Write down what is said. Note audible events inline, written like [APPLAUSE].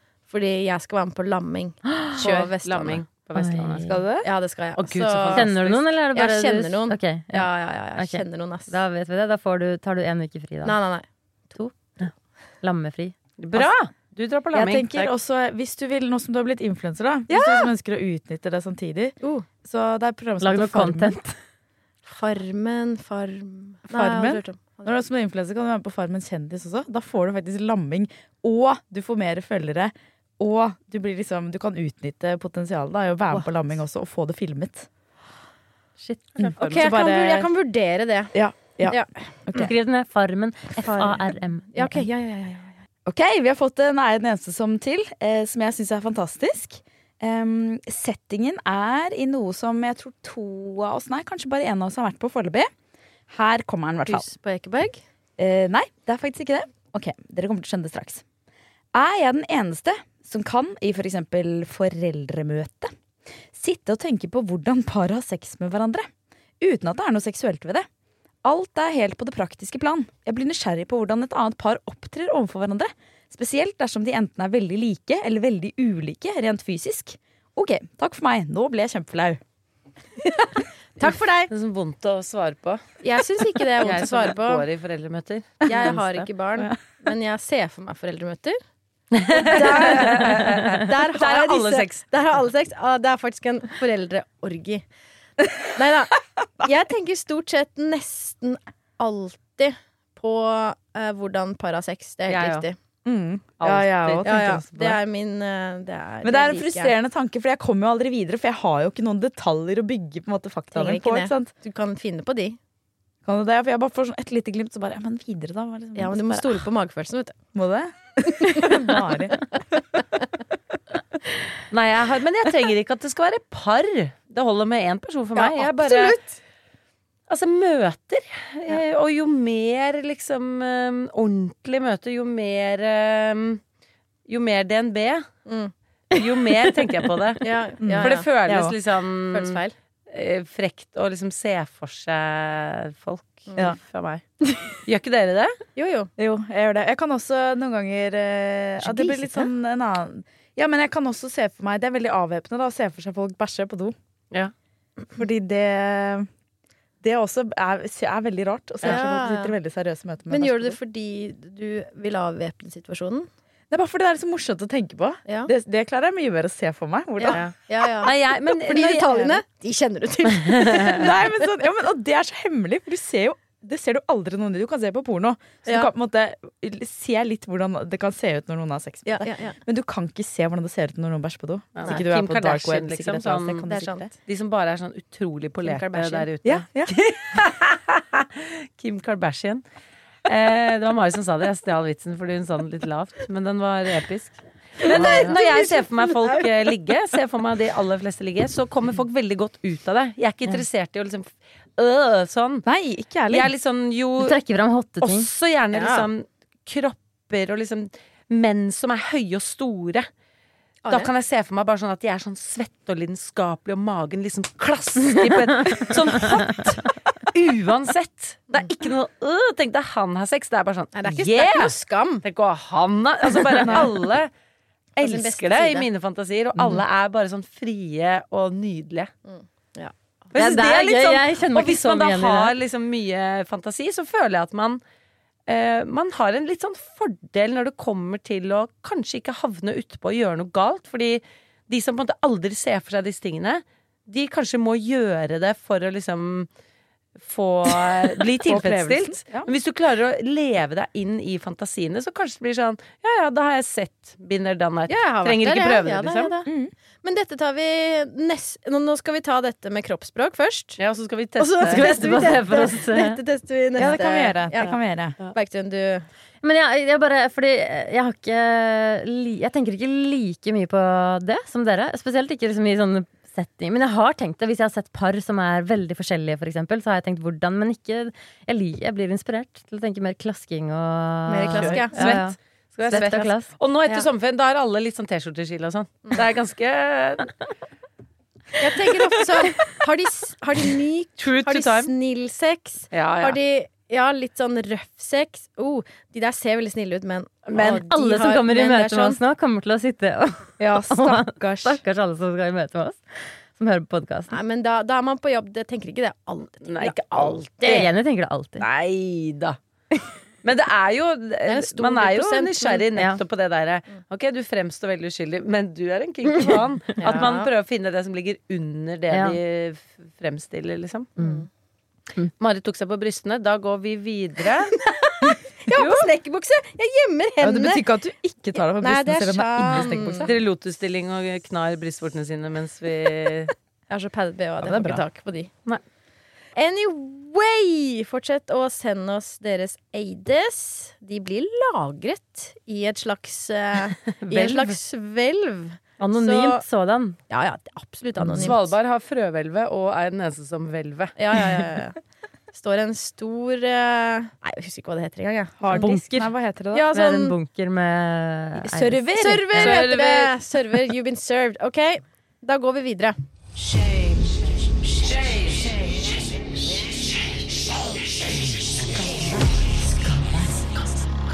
Fordi jeg skal være med på lamming [GASPS] på Vestlandet. lamming på Vestlandet. Skal du det? Ja, det skal jeg. Å, Gud, så så Kjenner du noen, eller er det Jeg kjenner noen. Okay, ja. Ja, ja, ja. Jeg okay. kjenner noen, ass. Da vet vi det. Da får du, tar du en uke fri, da. Nei, nei, nei. Lammefri. Bra! Du drar på Jeg lamming. tenker også, hvis du vil, Nå som du har blitt influenser, da Hvis du som ønsker å utnytte det samtidig Uh. Så det er program som Lag heter noe Farmen. content. Farmen, farm Nei, jeg Farmen? om. Når du er som influenser, kan du være med på Farmen kjendis også. Da får du faktisk lamming, og du får mer følgere. Og du, blir liksom, du kan utnytte potensialet da, i å være med på lamming også, og få det filmet. Shit. Ok, Så jeg kan, jeg kan vurdere det. Ja, ja. Ja. Okay. Skriv det ned. Farmen. F-A-R-M. Ja, ok, ja, ja, ja, ja. Ok, vi har fått en er den eneste som til, eh, som jeg syns er fantastisk. Um, settingen er i noe som jeg tror to av oss, nei, kanskje bare én av oss har vært på foreløpig. Her kommer den, i hvert fall. Hus på Ekeberg. Eh, nei, det er faktisk ikke det. Ok, Dere kommer til å skjønne det straks. Er jeg den eneste som kan, i f.eks. For foreldremøte, sitte og tenke på hvordan par har sex med hverandre? Uten at det er noe seksuelt ved det. Alt er helt på det praktiske plan. Jeg blir nysgjerrig på hvordan et annet par opptrer overfor hverandre. Spesielt dersom de enten er veldig like eller veldig ulike rent fysisk. Ok, takk for meg. Nå ble jeg kjempeflau. [LAUGHS] Takk for deg. Det er så vondt å svare på. Jeg syns ikke det er vondt å svare på. går i foreldremøter. Jeg har ikke barn, men jeg ser for meg foreldremøter. [LAUGHS] Der, der, har Der har alle disse- sex. Der har alle sex. Ah, det er faktisk en foreldreorgi. Nei da. Jeg tenker stort sett nesten alltid på eh, hvordan par har sex. Det er helt Jeg riktig. Mm. Ja, jeg òg Ja, tenker ja. også på Det er min eh, det er, Men det er en frustrerende jeg. tanke, for jeg kommer jo aldri videre. For jeg har jo ikke noen detaljer å bygge på en måte faktaene ikke på. Ikke sant? Du kan finne på de. Kan du det? For jeg bare får sånn et lite glimt, så bare ja, Men videre, da? Er Ja, men du må bare- stole på magefølelsen, vet du. Må det? [LAUGHS] Mari. Nei, jeg har, men jeg trenger ikke at det skal være par. Det holder med én person for meg. jeg bare, absolutt. Altså møter. Ja. Og jo mer liksom eh, ordentlig møte, jo mer eh, Jo mer DNB, Mm. jo mer tenker jeg på det. [LAUGHS] Ja, ja, For det føles også. liksom Føles feil. eh, frekt å liksom se for seg folk Ja. fra meg. Gjør ikke dere det? [LAUGHS] Jo, jo. Jo, jeg gjør det. Jeg kan også noen ganger uh, Det blir litt sånn en annen Ja, men jeg kan også se for meg Det er veldig avvæpnende da, å se for seg folk bæsje på do. Ja. Fordi det Det også er, er veldig rart. Og så er Ja. sitter i veldig seriøse møter med Men gjør du det fordi du vil avvæpne situasjonen? Det er bare fordi det er så morsomt å tenke på. Ja. Det, det klarer jeg mye bedre å se for meg. Hvordan Ja. Ja, ja. Nei, jeg, men, For de når jeg- detaljene, de kjenner du til. [LAUGHS] Nei, men sånn, ja, men, og det er så hemmelig, for du ser jo det ser du aldri noen i. Du kan se på porno. Så Ja. du kan på en måte se litt hvordan det kan se ut når noen har sex med Ja, deg. ja, ja. Men du kan ikke se hvordan det ser ut når noen bæsjer på do. Ja, Hvis ikke du er Kim på dark Kardashian, web. liksom, sånn- Det er sant. De som bare er sånn utrolig polerte der ute. Ja, ja. [LAUGHS] Kim Kardashian. Eh, det var Mari som sa det. Jeg stjal vitsen fordi hun sa den litt lavt, men den var episk. Men eh, når jeg ser for meg [LAUGHS] folk eh, ligge, ser for meg de aller fleste ligge, så kommer folk veldig godt ut av det. Jeg er ikke interessert i å liksom øh, sånn. Nei, ikke Jeg ærlig. er litt sånn jo Du trekker fram hotte ting. Også gjerne Ja. liksom kropper og liksom menn som er høye og store. Da kan jeg se for meg bare sånn at de er sånn svette og lidenskapelige, og magen liksom klasker på et [LAUGHS] sånn hot. Uansett. Det er ikke noe øh, Tenk deg han har sex. Det er bare sånn Nei, det er ikke, det er ikke noe skam. Tenk hva han har Altså bare [LAUGHS] alle elsker det i mine fantasier, og alle er bare sånn frie og nydelige. Ja. Jeg Det er- litt sånn Og hvis man da har liksom mye fantasi, så føler jeg at man eh, Man har en litt sånn fordel når det kommer til å kanskje ikke havne utpå og gjøre noe galt. Fordi de som på en måte aldri ser for seg disse tingene, de kanskje må gjøre det for å liksom få [LAUGHS] bli tilfredsstilt. ja. Men hvis du klarer å leve deg inn i fantasiene, så kanskje det blir sånn Ja ja, da har jeg sett Binder Danite. Ja, Trenger ikke prøve det, Ja da, liksom. ja da. Men dette tar vi nest... Nå nå skal vi ta dette med kroppsspråk først. Ja, og så skal vi teste. Skal vi tester vi teste. for oss, [LAUGHS] Dette tester vi neste Ja, det kan vi gjøre. Ja. Det kan vi gjøre. Bergtun, du Men jeg, jeg bare Fordi jeg har ikke Jeg tenker ikke like mye på det som dere. Spesielt ikke liksom i sånne setting. Men jeg har tenkt det hvis jeg har sett par som er veldig forskjellige, for eksempel, så har jeg tenkt hvordan, men ikke Jeg, li, jeg blir inspirert til å tenke mer klasking og Mer klask, ja. Svett. Skal være Svett og svett. klask. Og nå etter Ja. sommerferien, da er alle litt sånn T-skjorteskille og sånn. Det er ganske Jeg tenker ofte sånn Har de, har de myk true Har to de time. snill sex? Ja, ja. Har de ja, litt sånn røff sex? Oh, de der ser veldig snille ut, men Men Å, alle som har- kommer i møte med sånn- oss nå, kommer til å sitte og Ja, [LAUGHS] stakkars. Stakkars alle som skal i møte med oss. Som hører på podkasten. Nei, men da, da er man på jobb. Det tenker ikke det alltid. Nei, ikke alltid. Jenny tenker det alltid. Nei da. Men det er jo det er Man er jo prosent, nysgjerrig nettopp på det derre Ok, du fremstår veldig uskyldig, men du er en kinky man. [LAUGHS] At man prøver å finne det som ligger under det Ja. de fremstiller, liksom. Mm. Marit tok seg på brystene. Da går vi videre. [LAUGHS] Jeg har på snekkerbukse! Jeg gjemmer Ja, det betyr ikke at du ikke tar deg på brystene selv om det er inni snekkerbuksa. Dere lotusstilling og knar brystvortene sine mens vi [LAUGHS] Jeg har så padded BH at det jeg får ikke tak på de. Nei. Anyway, fortsett å sende oss deres aides. De blir lagret i et slags uh, I et slags hvelv. Anonymt sådan. Ja, ja, absolutt anonymt. Svalbard har frøhvelvet og er den eneste som hvelver. Ja, ja, ja, ja. Står en stor uh, Nei, jeg husker ikke hva det heter engang. Bunker. Nei, hva heter det da? Ja, Det er en sånn bunker med Server! Server heter det! Server, you've been served. OK, da går vi videre.